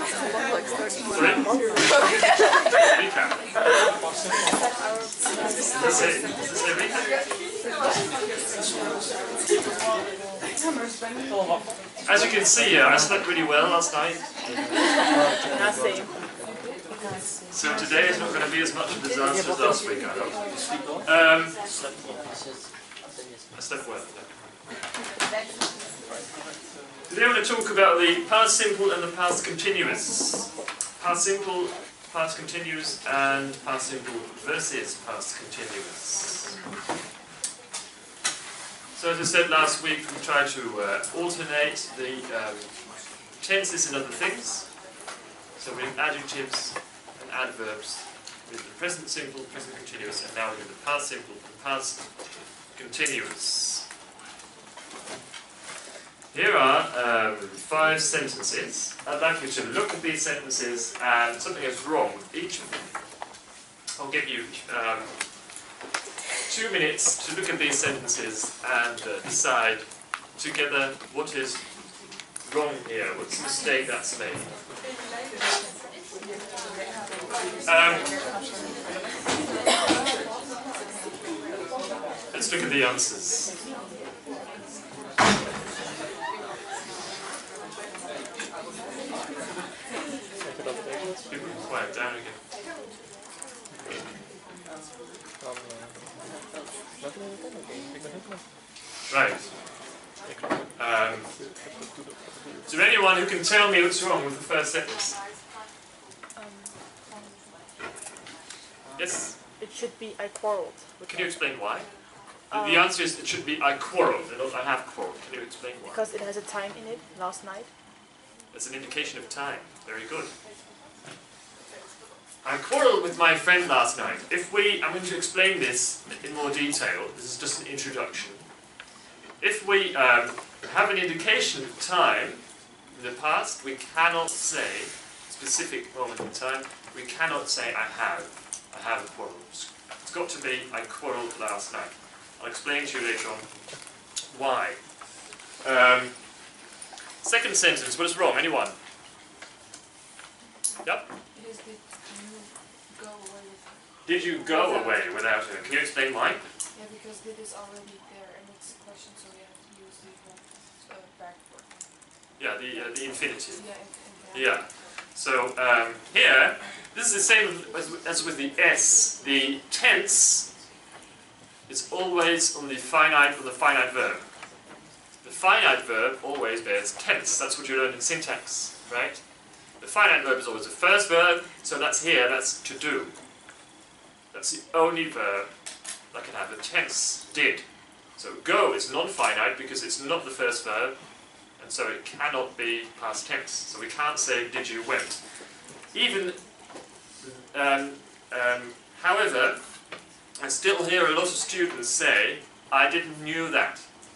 As you can see, uh, I slept really well last night. So today is not going to be as much a disaster as last week, I hope. Um, I slept well. Today I want to talk about the past simple and the past continuous. Past simple, past continuous, and past simple versus past continuous. So as I said last week, we try to uh, alternate the um, tenses and other things. So we have adjectives and adverbs with the present simple, present continuous, and now we have the past simple and past continuous. Here are um, five sentences. I'd like you to look at these sentences and something is wrong with each of them. I'll give you um, two minutes to look at these sentences and uh, decide together what is wrong here, what's the mistake that's made. Um, let's look at the answers. People quiet down again. Right. Um, is there anyone who can tell me what's wrong with the first sentence? Yes? It should be I quarreled. Can you explain why? The- Um, the answer is it should be I quarrelled and not I have quarrelled. Can you explain why? Because it has a time in it, last night. It's an indication of time. Very good. I quarrelled with my friend last night. If we, I'm going to explain this in more detail. This is just an introduction. If we um, have an indication of time in the past, we cannot say specific moment in time. We cannot say I have. I have quarrelled. It's got to be I quarrelled last night. I'll explain to you later on why. Um, Second sentence, what is wrong? Anyone? Yep. It is that you go away with her. Did you go away without her? Can you explain why? Yeah, because it is already there and it's a question, so we have to use the uh, back word. Yeah, the uh, the infinitive. Yeah, Yeah. So um, here, this is the same as, as with the s. The tense is always on the finite or the finite verb. The finite verb always bears tense. That's what you learn in syntax, right? The finite verb is always the first verb, so that's here, that's to do. That's the only verb that can have a tense, did. So go is non-finite because it's not the first verb, and so it cannot be past tense. So we can't say did you went. Even, um, um, however, I still hear a lot of students say I didn't knew that,